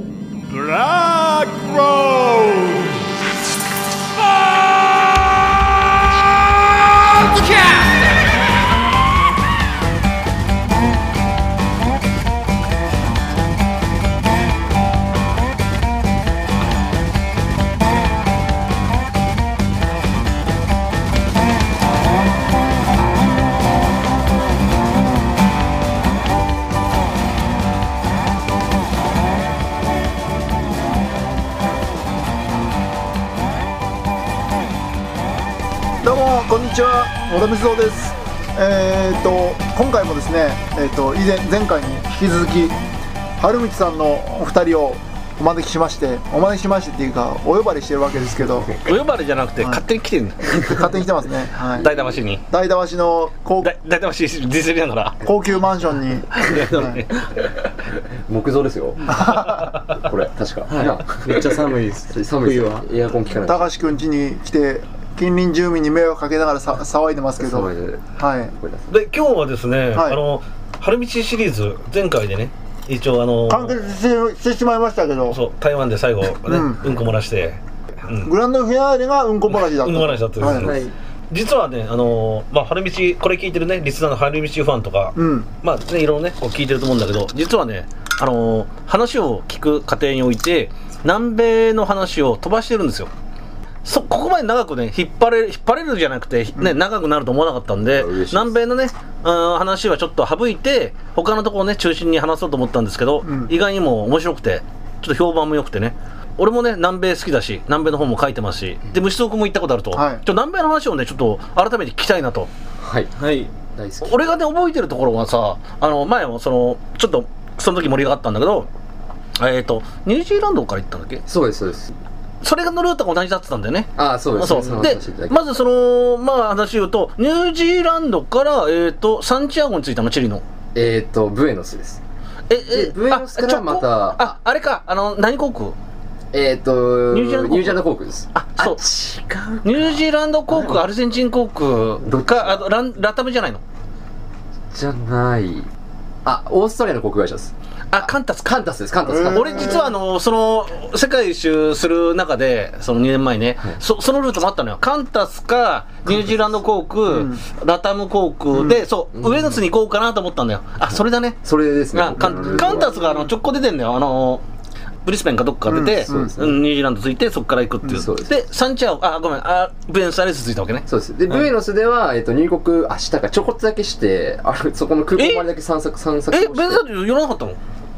ッドキャスどうもこんにちは小田光雄ですえっ、と今回もですねえっ、と以前前回に引き続き春道さんのお二人をお招きしましてお招きしましてっていうかお呼ばれしてるわけですけどトお呼ばれじゃなくて勝手に来て んだ勝手に来てますね、はい、大魂に代田橋の高だ大魂ディスりながら高級マンション に、はい木造です よこれ確か、はい、めっちゃ寒い です。寒いです冬よは。エアコン効かない高橋くん家に来て近隣住民に迷惑かけながらさ騒いでますけど騒いでるはいこれだで今日はですね、はいあの春道シリーズ前回でね一応あの完結してしてしまいましたけどそう台湾で最後、ねううんん、こ漏らして、うん、グランドフィナーレがうんこ漏らしだったうんこ漏らしだったですねはいい。実はねあのまあ春道これ聞いてるねリスナーの春道ファンとか、うんまあねいろいろねこう聞いてると思うんだけど実はねあの話を聞く過程において南米の話を飛ばしてるんですよそここまで長くね引っ張れ引っ張れるじゃなくて、ね長くなると思わなかったんで嬉しいです南米のねあー話はちょっと省いて他のところをね中心に話そうと思ったんですけど、うん意外にも面白くてちょっと評判も良くてね俺もね南米好きだし南米の本も書いてますしで虫族も行ったことあると、はいちょっと南米の話をねちょっと改めて聞きたいなとはいはい。大好き俺がね覚えてるところはさあの前もそのちょっとその時盛り上がったんだけどえっ、とニュージーランドから行ったんだっけそうですそうですそれがのルートが同じだってたんだよねああそうですそうそので話いただきまずそのまあ話を言うとニュージーランドからえっ、とサンチアゴに着いたのチリのえっとブエノスですえでブエノスからあちょまたああれかあの何航空えっとニュージーランド航空ド航空ですあそう違う。ニュージーランド航空アルゼンチン航ど空っちかあとランラタムじゃないのじゃないあオーストラリアの航空会社ですあカンタスカンタスですカンタスカンタス俺実はあのその世界一周する中でその2年前ね、はいそそのルートもあったのよカンタスかニュージーランド航空、うんラタム航空で、そう、うんウェノスに行こうかなと思ったんだよあそれだねそれですねあカンカンタスがあの直行で出てんだよあのブリスベンかどっか出て、うんそうですねうんニュージーランド着いてそこから行くっていう、うんそうですでサンチアゴあごめんあブエノスアイレス着いたわけねそうですでブエノスではえっと入国あしたかちょこっとだけしてあのそこの空港までだけ散策散策をえしてベノスアイレス寄らなかったの